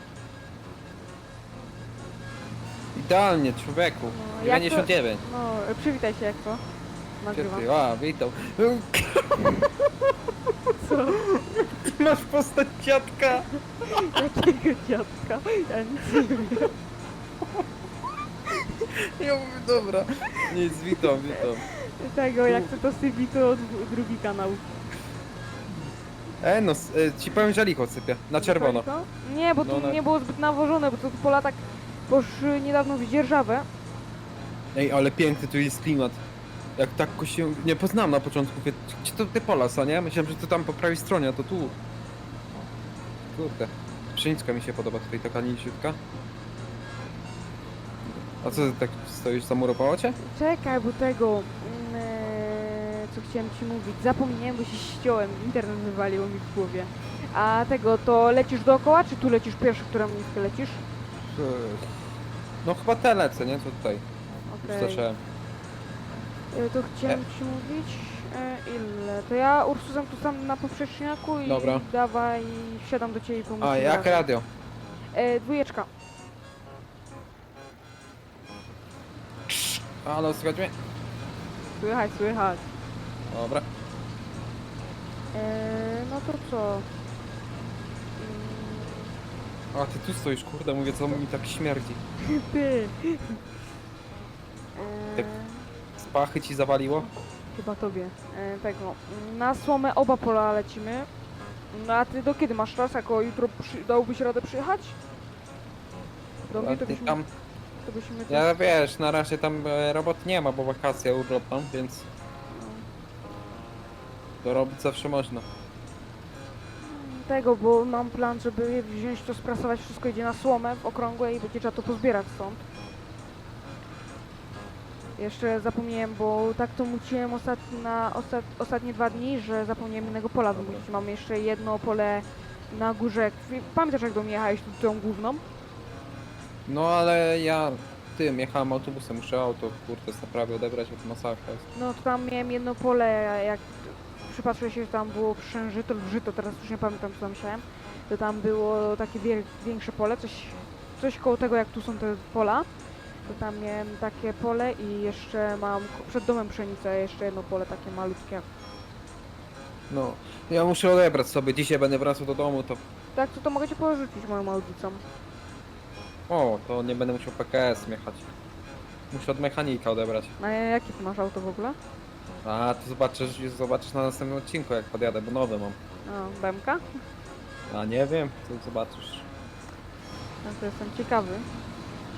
Idealnie, człowieku. No, jak to- 99. No, przywitaj się jak to. Nagrywam. Ty, a, witam. Co? Masz postać dziadka. Jakiego dziadka? Ja nic nie wiem. Ja mówię, dobra. Nic, witam, witam. Tego, jak to to sypi, to dwu- drugi kanał. E, no, s- e, ci powiem, że licho sypie. Na czerwono. Nie, bo No, tu na- nie było zbyt nawożone, bo to tu pola tak poszły niedawno w dzierżawę. Ej, ale piękny tu jest klimat. Jak tak się nie poznałem na początku, mówię, gdzie to te pola są, nie? Myślałem, że to tam po prawej stronie, a to tu. Kurde. Pszenicka mi się podoba tutaj, taka niziutka. A co ty tak stoisz, zamurowało cię? Czekaj, bo tego... mm, e, co chciałem ci mówić, zapomniałem, bo się ściąłem, internet wywaliło mi w głowie. A tego, to lecisz dookoła, czy tu lecisz pierwszy, którą miejsce lecisz? No chyba te lecę, nie? Co tutaj? Okej. Zacząłem. E, To chciałem ci mówić, e, ile? To ja Ursusem tu sam na poprzeczniaku i Dobra. dawaj, siadam do ciebie i pomóż A, mi jak razem. radio? E, dwójeczka. Halo, słychać mnie? Słychać, słychać. Dobra. E, no to co? A ty tu stoisz, kurde, mówię, co mi tak śmierdzi. Ty. Eee, Z pachy ci zawaliło? Chyba tobie. E, tego. Na słomę oba pola lecimy. No a ty do kiedy masz czas? Jako jutro przy, dałbyś radę przyjechać? Do mnie to byśmy, tam, to byśmy tu- ja wiesz, na razie tam e, robot nie ma, bo wakacje urlop mam, więc no. dorobić zawsze można. Tego, bo mam plan, żeby wziąć to, sprasować, wszystko idzie na słomę w okrągłe i będzie trzeba to pozbierać stąd. Jeszcze zapomniałem, bo tak to muciłem ostat... na ostat... ostatnie dwa dni, że zapomniałem innego pola Dobra. wymucić. Mam jeszcze jedno pole na górze. Pamiętasz jak do mnie jechałeś tą główną? No ale ja tym jechałem autobusem, muszę auto, kurde, z naprawy odebrać, bo to masakra jest. No to tam miałem jedno pole, jak przypatrzę się, że tam było przężyto lub żyto, teraz już nie pamiętam co tam musiałem, to tam było takie większe pole, coś, coś koło tego jak tu są te pola, to tam miałem takie pole i jeszcze mam przed domem pszenicę, jeszcze jedno pole takie malutkie. No, ja muszę odebrać sobie, dzisiaj będę wracał do domu, to Tak, to, to mogę cię porzucić moją audicą. o, to nie będę musiał PKS jechać. Muszę od mechanika odebrać. A jakie ty masz auto w ogóle? A, to zobaczysz, zobaczysz na następnym odcinku, jak podjadę, bo nowy mam. A, BMK? A nie wiem, to zobaczysz. No to jestem ciekawy.